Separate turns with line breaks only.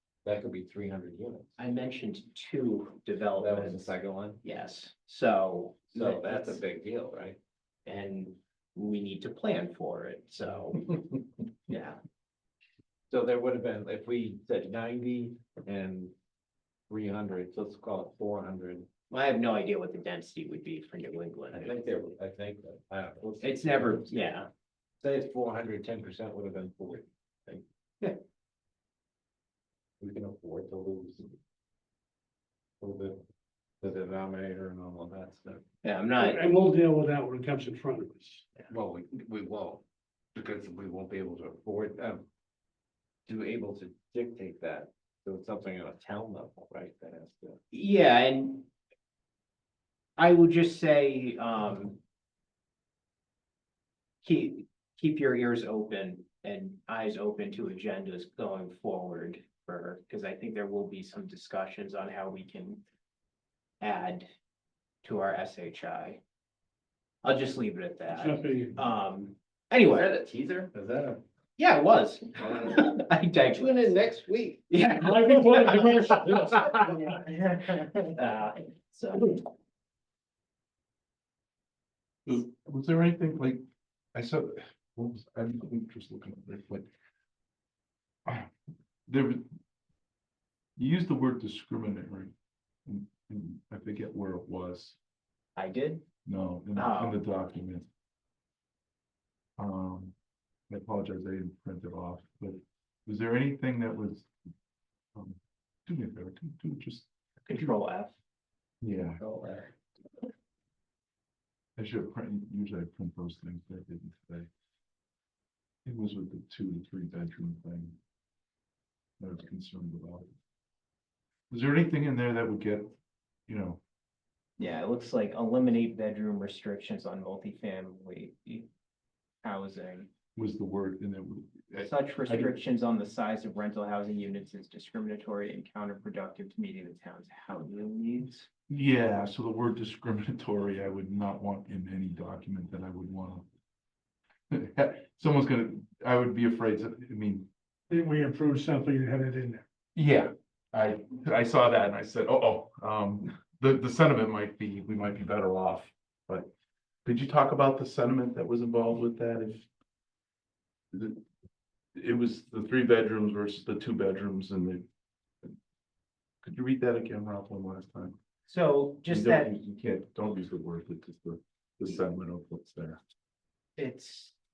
that could be three hundred units. Oh,
I mentioned two
That was the
developments.
second one,
Yes, so.
so that's a big deal, right?
And we need to plan for it, so, yeah,
So there would have been, if we said ninety and three hundred, so let's call it four hundred.
I have no idea what the density would be for New England.
I think there, I think, that- I don't know.
It's never, yeah,
Say it's four hundred, ten percent would have been forty, I think.
Yeah.
We can afford to lose. A little bit, the denominator and all of that stuff.
yeah, I'm not,
And we'll deal with that when it comes in front of us.
Well, we, we won't, because we won't be able to afford, um. To be able to dictate that, so it's something on a town level, right, that has to.
yeah, and. I would just say, um. Keep, keep your ears open and eyes open to agendas going forward for, because I think there will be some discussions on how we can. Add to our SHI. I'll just leave it at
It's
that.
not
Uh,
being-
Um, anyway,
a teaser? Is that a?
yeah, it was. I digress.
Tune in next week.
Yeah.
Like we wanted to rush this.
Uh, So,
Was there anything like, I saw, what was, I'm just looking at this, like. ah, There. was- You used the word discriminatory. And, and I forget where it was,
I did,
no, in, the- in the document. Um, I apologize, I didn't print it off, but was there anything that was? um, Do me a favor, do, do just,
control F.
yeah, I should have print, usually I print those things, but I didn't today. It was with the two to three bedroom thing. That I was concerned about. Is there anything in there that would get, you know,
Yeah, it looks like eliminate bedroom restrictions on multifamily housing.
was the word in there?
Such restrictions on the size of rental housing units is discriminatory and counterproductive to meeting the town's housing needs.
Yeah, so the word discriminatory, I would not want in any document that I would wanna. Someone's gonna, I would be afraid to, I mean,
Then we approved something and had it in there.
yeah, I, I saw that and I said, oh, oh, um, the, the sentiment might be, we might be better off, but. Did you talk about the sentiment that was involved with that if? the- It was the three bedrooms versus the two bedrooms and the. Could you read that again, Ralph, one last time?
So
You
just
don't-
that
You you can't, don't use the word, it's just the, the sentiment of what's there.
it's,